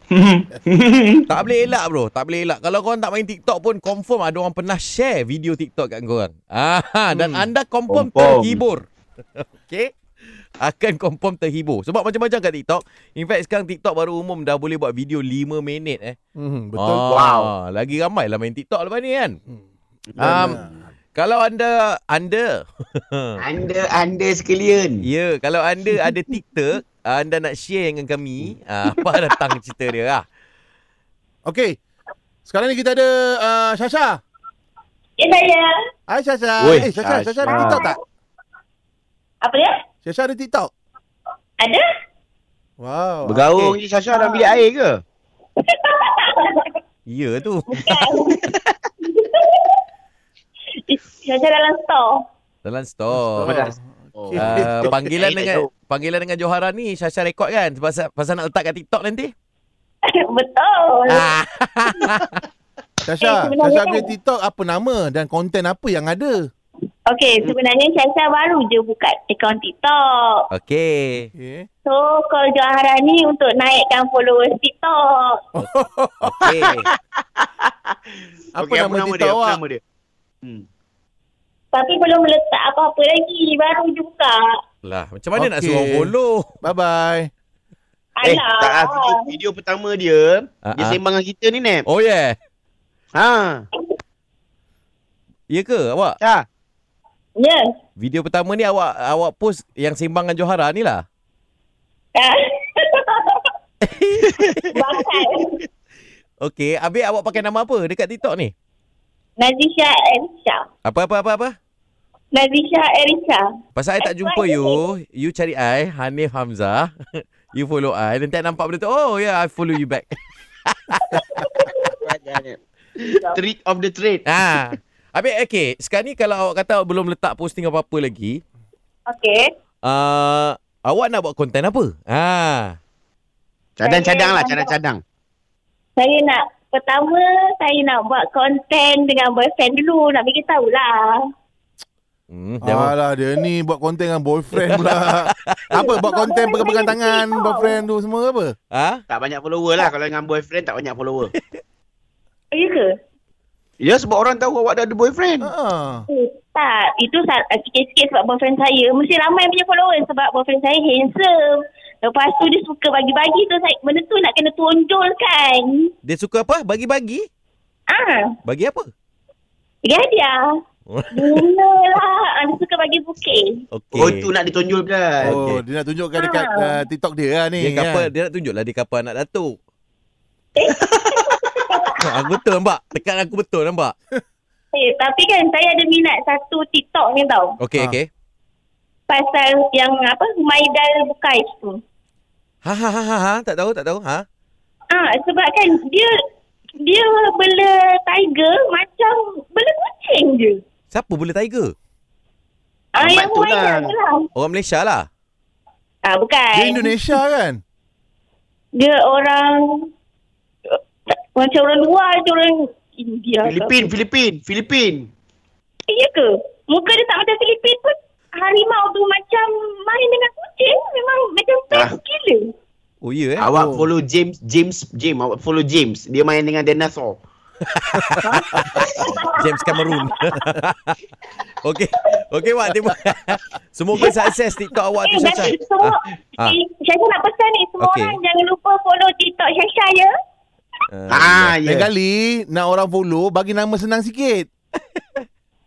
Tak boleh elak bro Tak boleh elak Kalau korang tak main TikTok pun Confirm ada orang pernah share Video TikTok kat korang ah, Dan Hmm. anda confirm, Confirm. terhibur Okay Akan confirm terhibur Sebab macam-macam kat TikTok In fact sekarang TikTok baru umum Dah boleh buat video 5 minit eh Hmm, betul. ah, Wow. Lagi ramai lah main TikTok lepas ni kan Hmm. um, Kalau anda Anda Anda anda sekalian. Ya, kalau anda ada TikTok, anda nak share dengan kami, ah, apa datang cerita dia lah. Okey. Sekarang ni kita ada uh, Sasha. Ya saya. Hai Sasha. Oi, eh Sasha, Sasha ada Sasha. Ah. TikTok tak? Apa dia? Sasha ada TikTok. Ada? Wow. Bergaung je Sasha dalam bilik air ke? Ya tu. Bukan. Sasha dalam store. Dalam store. Store. Okey. Oh. Uh, panggilan Eh, dengan tak panggilan dengan Johara ni Syasha rekod kan pasal pasal nak letak kat TikTok nanti. Betul. Ah, Sasha, Eh, sebenarnya Sasha kan- punya TikTok apa nama dan konten apa yang ada? Hmm. Okay, sebenarnya Sasha baru je buka akaun TikTok. okey. Okey. So, call Johara ni untuk naikkan followers TikTok. Okey. Apa Okey, nama TikTok dia? Apa awak? nama dia? Hmm. Tapi belum letak apa-apa lagi. Baru je buka. Lah, macam mana okay. nak Okey. suruh orang follow? Bye bye. Eh, Alah. tak lah. Video, video pertama dia, Ah, dia ah. sembang dengan kita ni, Nep. Oh yeah. Ha. Ya ke awak? Ha. Ya. Video pertama ni awak awak post yang sembang dengan Johara ni lah. Ah. Bakat. Okey, habis awak pakai nama apa dekat TikTok ni? Nazisha Erisha. Apa apa apa apa? Nazisha Erisha. Pasal I tak jumpa you You cari I Hanif Hamzah You follow I Nanti I nampak benda tu Oh yeah I follow you back Treat of the trade. ah. Habis okay Sekarang ni kalau awak kata awak Belum letak posting apa-apa lagi Okay. uh, Awak nak buat konten apa? Ah. Cadang-cadang lah, cadang-cadang. Saya nak pertama saya nak buat konten dengan boyfriend dulu nak bagi tahulah. Hmm, Ah. jangan. Alah dia ni buat konten dengan boyfriend pula. apa buat konten pegang-pegang tangan boyfriend tu semua ke apa? Ah? Tak banyak follower lah. Kalau dengan boyfriend, tak banyak follower. Ya ke? Ya, sebab orang tahu awak dah ada boyfriend. Ha. Eh, tak, itu sa- eh, sikit-sikit sebab boyfriend saya. Mesti ramai punya followers sebab boyfriend saya handsome. Lepas tu dia suka bagi-bagi tu saya, benda tu nak kena tonjolkan. Dia suka apa? Bagi-bagi? Ah, Bagi apa? bagi hadiah. Bunga lah. Ah, Dia suka bagi bukit. Okay. Oh, tu nak ditonjolkan. Oh, Okey. dia nak tunjukkan dekat Ah. uh, TikTok dia lah Dia ni. kan? kapal, ya. dia nak tunjuk lah dia kapal anak datuk. Ah, betul nampak? Tekan aku betul nampak? Eh, tapi kan saya ada minat satu TikTok ni tau. Okey, Ah. okey. Pasal yang apa, Humaidal Bukais tu. Ha ha ha ha, ha. tak tahu tak tahu ha. Ah, sebab kan dia dia bela tiger macam bela kucing je. Siapa boleh tiger? Ah, Lambat yang tu Humaira lah. tu lah. Orang Malaysia lah. Ah, bukan. Dia Indonesia kan? Dia orang eh, macam orang luar je orang India. ke. Filipin, Filipin, Filipin. Ya ke? Muka dia tak macam Filipin pun. Harimau tu macam main dengan kucing. Memang macam best Ah. gila. Oh ya yeah, eh. Awak Oh. follow James, James, James. Awak follow James. Dia main dengan dinosaur. James Cameron. Okey. Okey Wak, terima. Semoga sukses TikTok awak Eh, tu Sasha. jadi semua... Ah, ah. Eh, Syasha nak pesan ni. Semua Okey. orang jangan lupa follow TikTok Syasha ya. Ah, ya. Yeah. kali nak orang follow bagi nama senang sikit.